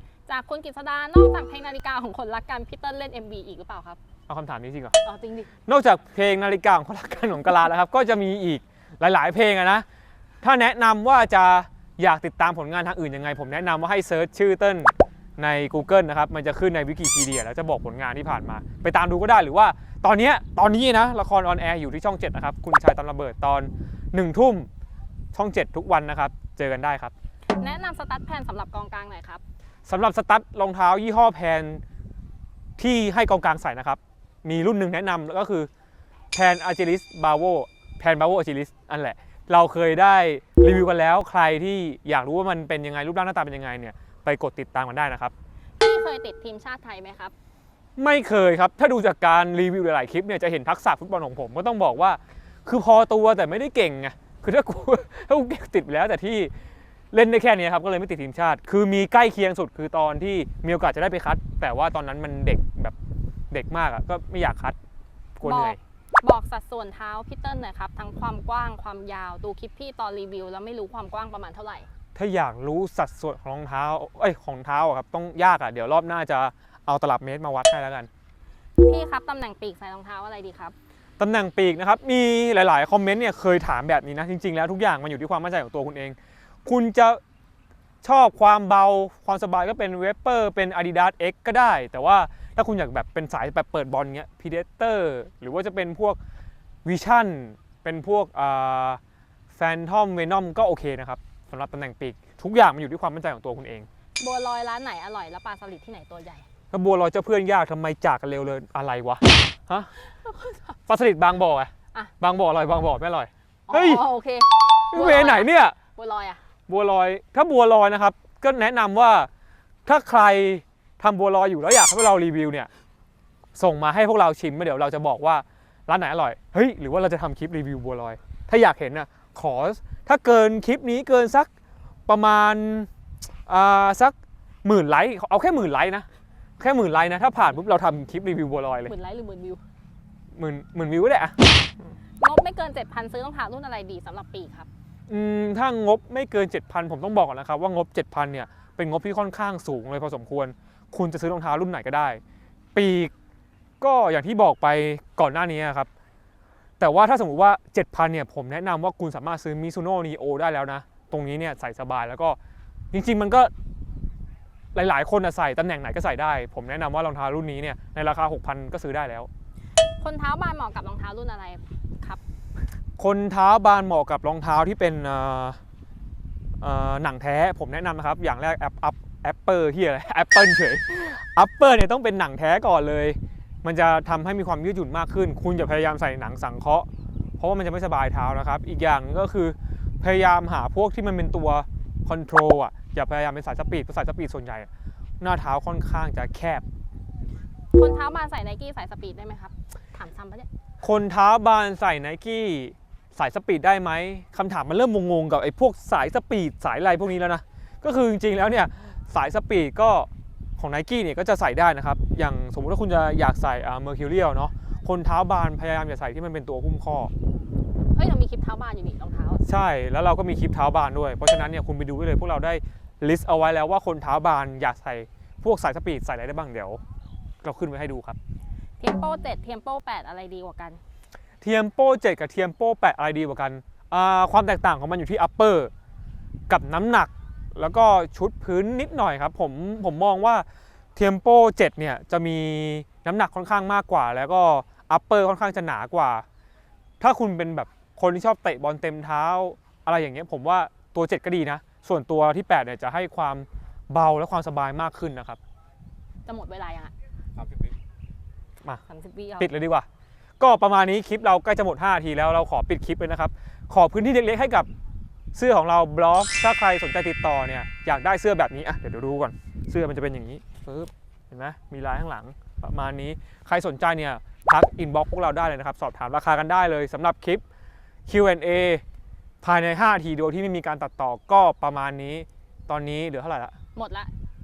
จากคุณกฤษดานอกจากเพลงนาฬิกาของคนรักกันพี่เติ้ลเล่น MV อีกหรือเปล่าครับเอาคำถามนี้จริงเหรออ๋อจริงดินอกจากเพลงนาฬิกาของคนรักกันของกะลาแล้วครับ ก็จะมีอีกหลาย ๆ เพลงอะนะ ถ้าแนะนำว่าจะอยากติดตามผลงานทางอื่นยังไง ผมแนะนำว่าให้เซิร์ชชื่อเติ้ลใน Google นะครับ มันจะขึ้นในวิกิพีเดียแล้วจะบอกผลงานที่ผ่านมา ไปตามดูก็ได้หรือว่าตอนเนี้ยตอนนี้นะ ละครออนแอร์อยู่ที่ช่อง 7 นะครับ คุณชายตอนระเบิดตอน1ทุ่มช่อง 7 ทุกวันนะครับ เจอกันได้ครับ แนะนำสตั๊ดแพนสำหรับกองกลางหน่อยครับสำหรับสตั๊ดรองเท้ายี่ห้อแพนที่ให้กองกลางใส่นะครับ มีรุ่นหนึ่งแนะนำก็คือแพนอาร์จิลิสบาโวแพนบาโวอาร์จิลิสอันแหละ เราเคยได้รีวิวกันแล้ว ใครที่อยากรู้ว่ามันเป็นยังไงรูปร่างหน้าตาเป็นยังไงเนี่ยไปกดติดตามกันได้นะครับ พี่เคยติดทีมชาติไทยไหมครับ ไม่เคยครับ ถ้าดูจากการรีวิวหลายๆคลิปเนี่ยจะเห็นทักษะฟุตบอลของผมก็ต้องบอกว่า คือพอตัวแต่ไม่ได้เก่งไงคือถ้ากูถ้ากูเก่งติดไปแล้วแต่ที่เล่นได้แค่นี้ครับก็เลยไม่ติดทีมชาติ คือมีใกล้เคียงสุดคือตอนที่มีโอกาสจะได้ไปคัด แต่ว่าตอนนั้นมันเด็กแบบเด็กมากอะก็ไม่อยากคัดกลัวเหนื่อย บอกสัดส่วนเท้าพี่เติ้ลหน่อยครับทั้งความกว้างความยาวดูคลิปพี่ตอนรีวิว แล้วไม่รู้ความกว้างประมาณเท่าไหร่ ถ้าอยากรู้สัดส่วนของรองเท้าเอ้ยของเท้าอะครับต้องยากอะเดี๋ยวรอบหน้าจะเอาตลับเมตรมาวัดให้แล้วกัน พี่ครับตำแหน่งปีกใส่รองเท้าอะไรดีครับตำแหน่งปีกนะครับมีหลายๆคอมเมนต์เนี่ยเคยถามแบบนี้นะจริง ๆ แล้วทุกอย่างมันอยู่ที่ความมั่นใจของตัวคุณเอง คุณจะชอบความเบาความสบายก็เป็นเวเปอร์เป็น Adidas X ก็ได้ แต่ว่า ถ้าคุณอยากแบบเป็นสายแบบเปิดบอลเงี้ย Predator หรือว่าจะเป็นพวก Vision เป็นพวกแฟนทอมเวนอมก็โอเคนะครับสำหรับตำแหน่งปีก ทุกอย่างมันอยู่ที่ความมั่นใจของตัวคุณเอง บัวลอยร้านไหนอร่อยแล้วปลาสลิดที่ไหนตัวใหญ่ถ้าบัวลอยเจ้าเพื่อนยากทำไมจากกันเร็วเลยอะไรวะฮะปลาสลิดบางบ่ออะอะ บางบ่ออร่อยบางบ่อไม่อร่อย อ๋อเฮ้ย โอเคเวไหนเนี่ย บัวลอยอะบัวลอยถ้าบัวลอยนะครับ ก็แนะนำว่าถ้าใคร ทำบัวลอยอยู่แล้วอยากให้พวกเรารีวิวเนี่ยส่งมาให้พวกเราชิมแล้วเดี๋ยวเราจะบอกว่าร้านไหนอร่อยเฮ้ยหรือว่าเราจะทำคลิปรีวิวบัวลอย ถ้าอยากเห็นนะขอถ้าเกินคลิปนี้เกินสักประมาณอ่าสักหมื่นไลค์เอาแค่หมื่นไลค์นะแค่หมื่นไลค์นะถ้าผ่านปุ๊บเราทำคลิปรีวิวบัวลอยเลยหมื่นไลค์หรือหมื่นวิวหมื่นหมื่นวิวก็ได้อะงบไม่เกิน 7,000 ซื้อรองเท้ารุ่นอะไรดีสำหรับปีกครับอืมถ้างบไม่เกิน 7,000 ผมต้องบอกก่อนนะครับว่างบ 7,000 เนี่ยเป็นงบที่ค่อนข้างสูงเลยพอสมควร คุณจะซื้อรองเท้ารุ่นไหนก็ได้ ปีกก็อย่างที่บอกไปก่อนหน้านี้ครับ แต่ว่าถ้าสมมุติว่า 7,000เนี่ยผมแนะนำว่าคุณสามารถซื้อ Mizuno Neo ได้แล้วนะ ตรงนี้เนี่ยใส่สบายแล้วก็จริง ๆ มันก็หลาย ๆ คนอะใส่ตำแหน่งไหนก็ใส่ได้ ผมแนะนำว่ารองเท้ารุ่นนี้เนี่ยในราคา 6,000 ก็ซื้อได้แล้ว คนเท้าบานเหมาะกับรองเท้ารุ่นอะไรครับ คนเท้าบานเหมาะกับรองเท้าที่เป็นเอ่อเอ่อหนังแท้ผมแนะนำนะครับ อย่างแรกแอปอัพแอ ปเปิลที่อะไรแอปเปิลเฉยอัปเปิลเนี่ยต้องเป็นหนังแท้ก่อนเลย มันจะทำให้มีความยืดหยุ่นมากขึ้น คุณอย่าพยายามใส่หนังสังเคราะห์เพราะว่ามันจะไม่สบายเท้านะครับ อีกอย่างหนึงก็คือพยายามหาพวกที่มันเป็นตัวคอนโทรลอะอย่าพยายามเป็นสายสปีดเพราะสายสปีดส่วนใหญ่อะหน้าเท้าค่อนข้างจะแคบ คนเท้าบานใส่ไนกี้สายสปีดได้ไหมครับถามซ้ำปะเนี่ยคนเท้าบานใส่ไนกี้สายสปีดได้ไหมคำถามมันเริ่มงงๆกับไอ้พวกสายสปีดสายอะไรพวกนี้แล้วนะก็คือจริงๆแล้วเนี่ย สายสปีดก็ของไนกี้เนี่ยก็จะใส่ได้นะครับ อย่างสมมุติว่าคุณจะอยากใส่อ่าเมอร์คิวเรียลเนาะคนเท้าบานพยายามอย่าใส่ที่มันเป็นตัวหุ้มข้อ เฮ้ย เรามีคลิปเท้าบานอยู่นี่รองเท้า ใช่แล้วเราก็มีคลิปเท้าบานด้วย เพราะฉะนั้นเนี่ยคุณไปดูได้เลย พวกเราได้ลิสต์เอาไว้แล้วว่าคนเท้าบานอยากใส่พวกสายสปีดใส่อะไรได้บ้างเดี๋ยว เราขึ้นไว้ให้ดูครับเทียมโป้7เทียมโป้8อะไรดีกว่ากันเทียมโป้7กับเทียมโป้8อะไรดีกว่ากันอ่าความแตกต่างของมันอยู่ที่ upper กับน้ำหนัก แล้วก็ชุดพื้นนิดหน่อยครับผมผมมองว่าเทียมโป้7เนี่ยจะมีน้ำหนักค่อนข้างมากกว่า แล้วก็ upper ค่อนข้างจะหนากว่า ถ้าคุณเป็นแบบคนที่ชอบเตะบอลเต็มเท้า อะไรอย่างเงี้ยผมว่าตัว 7 ก็ดีนะ ส่วนตัวที่8เนี่ยจะให้ความเบาและความสบายมากขึ้นนะครับจะหมดเวลายังอะมาสามสิบวิเอาปิดเลยดีกว่า ก็ประมาณนี้คลิปเราใกล้จะหมด5นาทีแล้วเราขอปิดคลิปเลยนะครับ ขอพื้นที่เล็กๆให้กับ เสื้อของเราบล็อกถ้าใครสนใจติดต่อเนี่ยอยากได้เสื้อแบบนี้อะเดี๋ยวดูก่อนเสื้อมันจะเป็นอย่างนี้ปึ๊บเห็นไหมมีลายข้างหลังประมาณนี้ใครสนใจเนี่ยทักอินบ็อกพวกเราได้เลยนะครับ สอบถามราคากันได้เลยสำหรับคลิป Q&A ภายใน5นาทีโดยที่ไม่มีการตัดต่อก็ประมาณนี้ ตอนนี้เหลือเท่าไหร่ละหมดละ